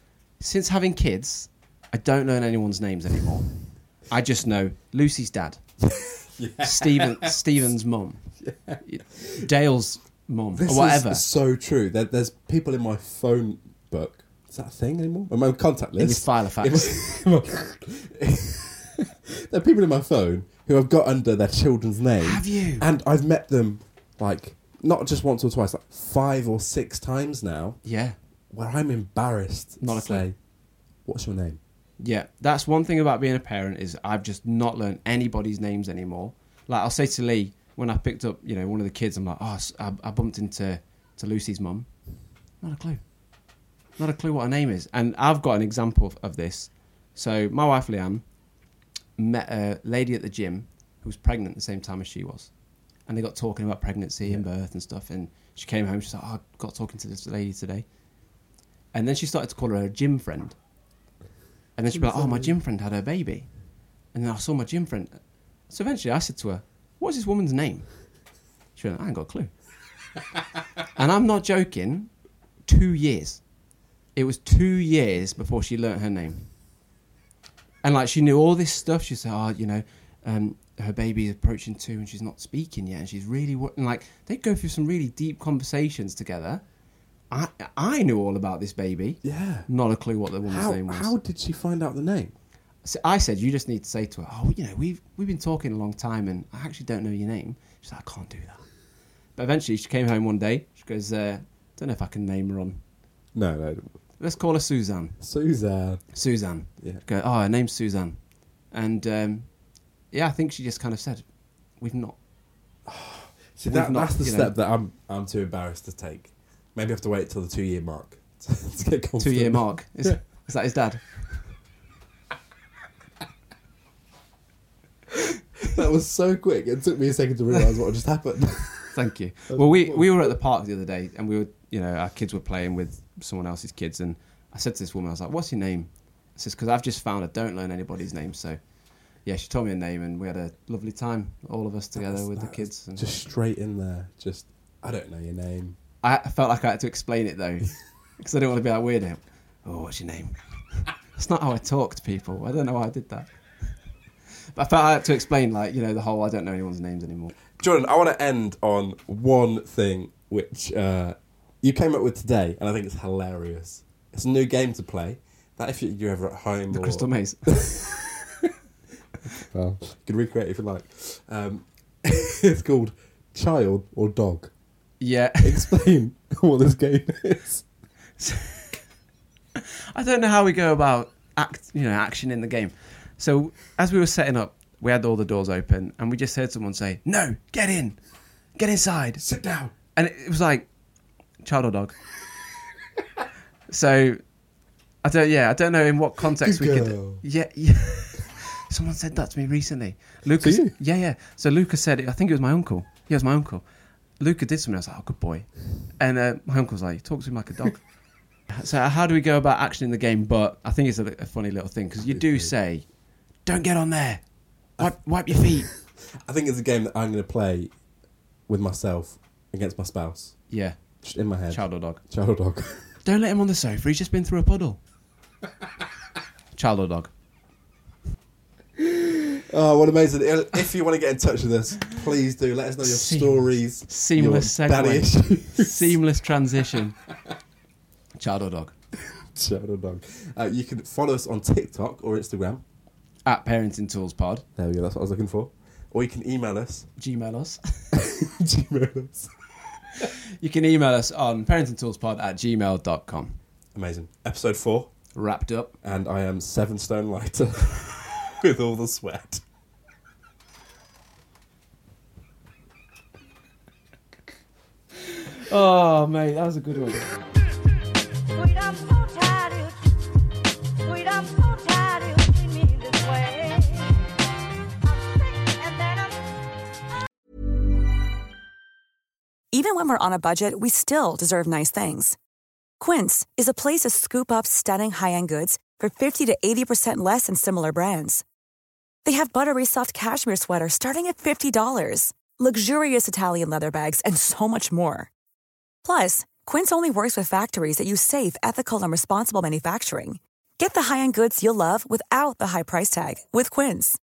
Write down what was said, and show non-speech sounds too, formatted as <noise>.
Since having kids, I don't learn anyone's names anymore. I just know <laughs> Lucy's dad, Stephen, Stephen's mum, Dale's mum, This or whatever. is so true. There, there's people in my phone book Is that a thing anymore? Am I on contact list? In your file <laughs> of facts. Am I- there are people in my phone who I've got under their children's name. Have you? And I've met them like not just once or twice, like five or six times now, Yeah. where I'm embarrassed Not to a clue. say, "What's your name?" Yeah, that's one thing about being a parent is I've just not learned anybody's names anymore. Like I'll say to Lee when I picked up, you know, one of the kids, I'm like, oh, s- I, I bumped into to Lucy's mum. Not a clue. Not a clue what her name is. And I've got an example of, of this. So my wife Leanne met a lady at the gym who was pregnant the same time as she was, and they got talking about pregnancy and birth and stuff. And she came home, she's like, oh, I got talking to this lady today, and then she started to call her a gym friend. And then she'd be like, "Oh, my gym friend had her baby," and then I saw my gym friend. So eventually, I said to her, "What's this woman's name?" She went, "I ain't got a clue." <laughs> and I'm not joking. Two years. It was two years before she learnt her name. And like she knew all this stuff. She said, "Oh, you know, um, her baby is approaching two, and she's not speaking yet, and she's really wo-" and like they go through some really deep conversations together." I I knew all about this baby. Yeah. Not a clue what the woman's How, name was. how did she find out the name? So I said, you just need to say to her, oh, you know, we've we've been talking a long time, and I actually don't know your name. She's like, I can't do that. But eventually, she came home one day. She goes, uh, don't know if I can name her on. No, no, Let's call her Suzanne. Suzanne. Suzanne. Yeah. Go. Oh, her name's Suzanne, and um, yeah, I think she just kind of said, we've not. See, We've that, not, that's the you know- step that I'm I'm too embarrassed to take. Maybe I have to wait till the two year mark <laughs> to get confident. Two year mark. Is, is that his dad? <laughs> That was so quick. It took me a second to realise what had just happened. <laughs> Thank you. Well, we, we were at the park the other day, and we were, you know, our kids were playing with someone else's kids, and I said to this woman, I was like, "What's your name?" She says, "Because I've just found I don't learn anybody's name." So, yeah, she told me her name, and we had a lovely time, all of us together with the That was kids. And just straight in there. Just I don't know your name. I felt like I had to explain <laughs> it though, <laughs> because I didn't want to be that weirdo. Oh, what's your name? <laughs> That's not how I talk to people. I don't know why I did that. But I felt I had to explain, like, you know, the whole I don't know anyone's names anymore. Jordan, I want to end on one thing which uh, you came up with today, and I think it's hilarious. It's a new game to play. That if you- you're ever at home, The or, <laughs> Crystal Maze. well, you can recreate it if you like. Um, <laughs> it's called Child or Dog. yeah. Explain <laughs> what this game is. I don't know how we go about act, you know, action in the game. So as we were setting up, we had all the doors open, and we just heard someone say, "No, get in, get inside." Sit down. And it it was like, child <laughs> or dog. so, I don't. Yeah, I don't know in what context Good we girl. could. Yeah, yeah. <laughs> Someone said that to me recently. Lucas. you? Yeah, yeah. So Lucas said, it, I think it was my uncle. Yeah, it was my uncle. Luca did something. I was like, oh, good boy. And uh, my uncle was like, you talk to him like <laughs> a dog. so how do we go about action in the game? But I think it's a, a funny little thing because you do say, don't get on there. Wipe, wipe your <laughs> feet. I think it's a game that I'm going to play with myself against my spouse. Yeah. Just in my head. Child or dog. Child or dog. <laughs> Don't let him on the sofa. He's just been through a puddle. <laughs> Child or dog. Oh, what amazing. If you want to get in touch with us, please do. Let us know your Seamless- stories. Seamless your daddy segue. issues. <laughs> Seamless transition. <laughs> Child or dog. Child or dog. Uh, you can follow us on TikTok or Instagram. At Parenting Tools Pod. There we go. That's what I was looking for. Or you can email us. Gmail us. <laughs> Gmail us. <laughs> You can email us on parentingtoolspod at gmail.com. Amazing. Episode four. Wrapped up. And I am seven stone lighter <laughs> with all the sweat. Oh, mate, that was a good one. Sweet, I'm so tired of you. Sweet, I'm so tired of you treating me this way. I'm sick and then I'm Even when we're on a budget, we still deserve nice things. Quince is a place to scoop up stunning high end goods for 50 to 80% less than similar brands. They have buttery soft cashmere sweaters starting at $50, luxurious Italian leather bags, and so much more. Plus, Quince only works with factories that use safe, ethical, and responsible manufacturing. Get the high-end goods you'll love without the high price tag with Quince.